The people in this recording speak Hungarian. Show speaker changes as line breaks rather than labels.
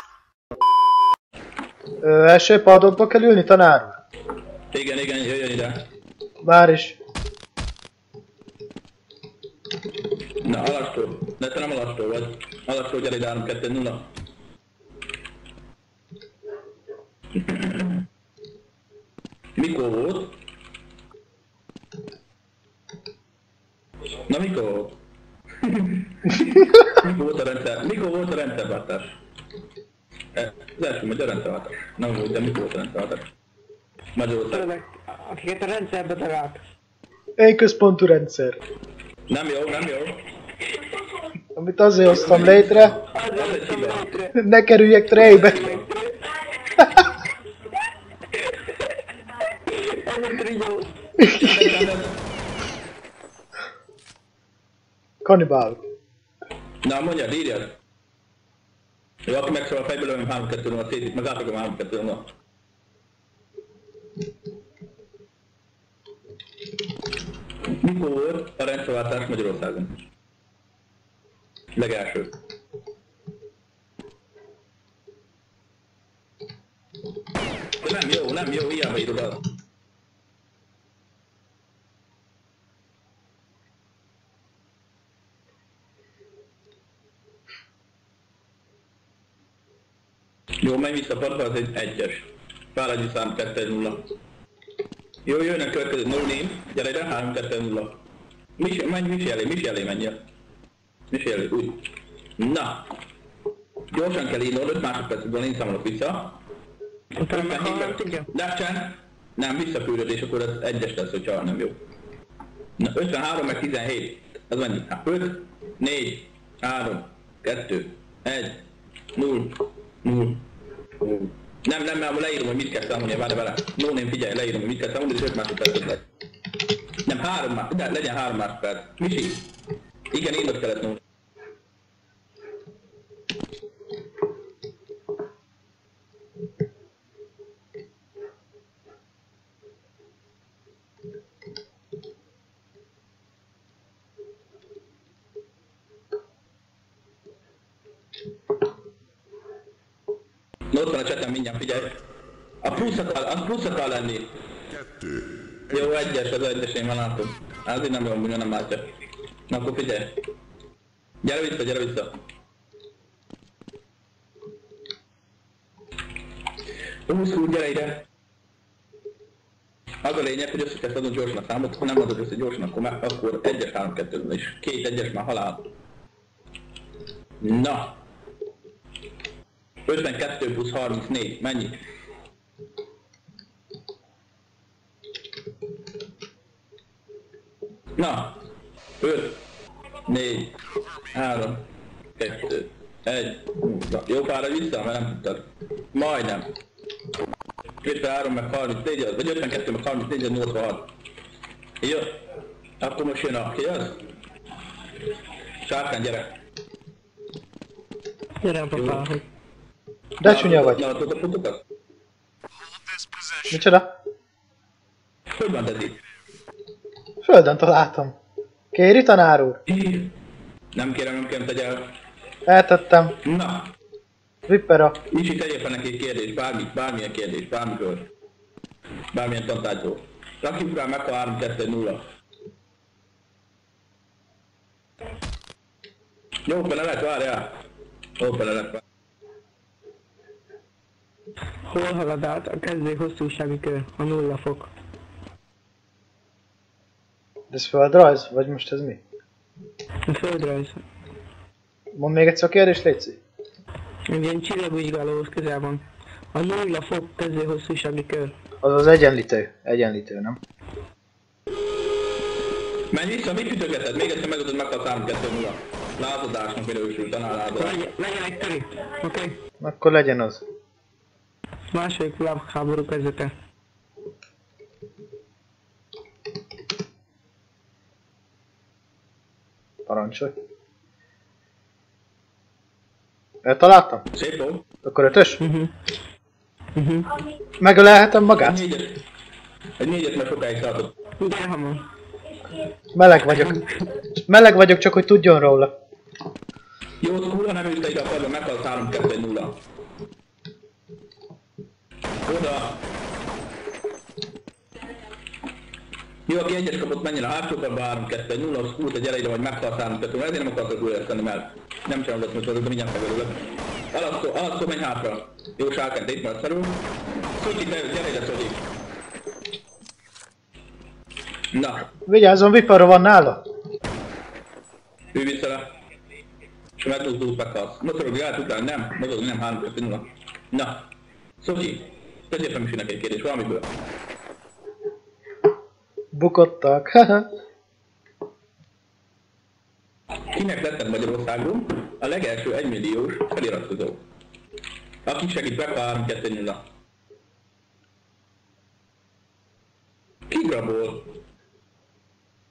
Ö, első padokba kell ülni, tanár?
Igen, igen, jöjjön ide.
Már is.
Na, alastól. De te nem alastól vagy. Alastól gyere ide 3 2 0. Mikor volt? Na mikor volt? Mikor volt a rendszer? Mikor volt a rendszerváltás? Az első magyar rendszerváltás. Nem volt, de mikor volt a rendszerváltás? Magyarország.
Akiket a rendszerbe talált.
Egy központú rendszer.
Nem jó, nem jó.
Amit azért hoztam létre, ne kerüljek trejbe.
Ez a trió.
Kanibál.
Na mondjad, írjad. Jó, aki megszól a fejből, lövöm 3 2 0 szétit, meg átadom 3 2 0 Mikor volt a rendszerváltás Magyarországon? Legelső. Nem jó, nem jó, hiába írod el. Jó, menj vissza padba, az egy egyes. Fáradj szám 2 0 Jó, jön a következő no name, gyere ide, 3 2 0 Mis, menj Misi elé, Misi elé menjél. Misi elé, úgy. Na. Gyorsan kell írnod, 5 másodpercben én számolok vissza.
Utána meghallgat, igen.
Lepcsán. Nem, visszaküldöd, és akkor az egyes lesz, hogyha nem jó. Na, 53 meg 17. Az mennyi? 5, 4, 3, 2, 1, 0, 0, 0. Nem, nem, nem, leírom, hogy mit kell számolni, várj vele. No name, figyelj, leírom, hogy mit kell számolni, és 5 másodperc lesz. Nem, 3 már, de legyen 3 másodperc. Misi? Igen, írnod kellett Na, ott van a csetem, mindjárt figyelj. A plusz akar, az plusz akar lenni. Jó, egyes, az egyes, én már látom. Azért nem jó, mondja, nem látja. Na akkor figyelj. Gyere vissza, gyere vissza. Húsz úr, gyere ide. Az a lényeg, hogy össze kell adnod gyorsan a számot, ha nem adod össze gyorsan, akkor, már, akkor egyes 3 2 és két egyes már halál. Na. 52 plusz 34, mennyi? Na, 5, 4, 3, 2, 1, Na, jó pára vissza, mert nem tudtad. Majdnem. 53 meg 34, az, vagy 52 meg 34, az 86. Jó. Akkor most jön a, ki az? Sárkány, gyere.
Gyere a papához.
De csúnya vagy.
Látod a pontokat?
Micsoda?
Ez itt?
Földön találtam. Kéri, tanár úr?
Nem kérem, nem kérem, tegy el.
Eltettem.
Na,
Vippera.
Misi, tegyél fel neki egy kérdés, bármit, bármilyen kérdés, bármikor. Bármilyen tantárgyról. Rakjuk rá meg a 3 2 0 Jó, bele lett, várjál. Jó, bele lett.
Hol halad át a kezdő hosszúsági kör? A nulla fok.
De ez földrajz? Vagy most ez mi?
A földrajz.
Mondd még egyszer a kérdést, Léci.
Egy ilyen csillagvizsgálóhoz közel van. A nulla fok kezdő hosszúsági kör.
Az az egyenlítő. Egyenlítő, nem?
Menj vissza, mit ütögeted? Még egyszer megadod meg a 3 2 0 Lázadásnak minősül, tanár lázadás.
Legyen, egy. Oké. Okay.
Akkor legyen az.
Második világháború kezdete.
Parancsolj. Eltaláltam?
Szép volt.
Akkor ötös?
Mhm. Mhm.
Megölelhetem
Egy
magát?
négyet. Egy négyet, mert sokáig tartott.
Gyere hamar.
Meleg vagyok. Meleg vagyok, csak hogy tudjon róla.
Jó, Skula nem ülte ide a padra, meghalt 3 2 0 Oda. Jó, aki egyes kapott, menjen a hátsókatba 3 2 0 Skula, te gyere ide, vagy meghalt 3 2 0 ezért nem akartak újra tenni, mert nem csinálod azt, hogy de mindjárt megörülök. Alasztó, alasztó, menj hátra. Jó, sárkány, itt maradsz felül. Szocsi, te, gyere ide, Szocsi. Na,
Vigyázzon, vipara van nála.
ő vissza le. És megmozdult meghalsz. Motorogj át utána, nem, mozogni nem, 3 2 0 Na, Szocsi, tegyél fel Misinek egy kérdés, valamiből.
Bukottak.
Kinek lettek Magyarországon a legelső 1 milliós feliratkozó? Aki segít Beka 3 2 0 Ki grabol?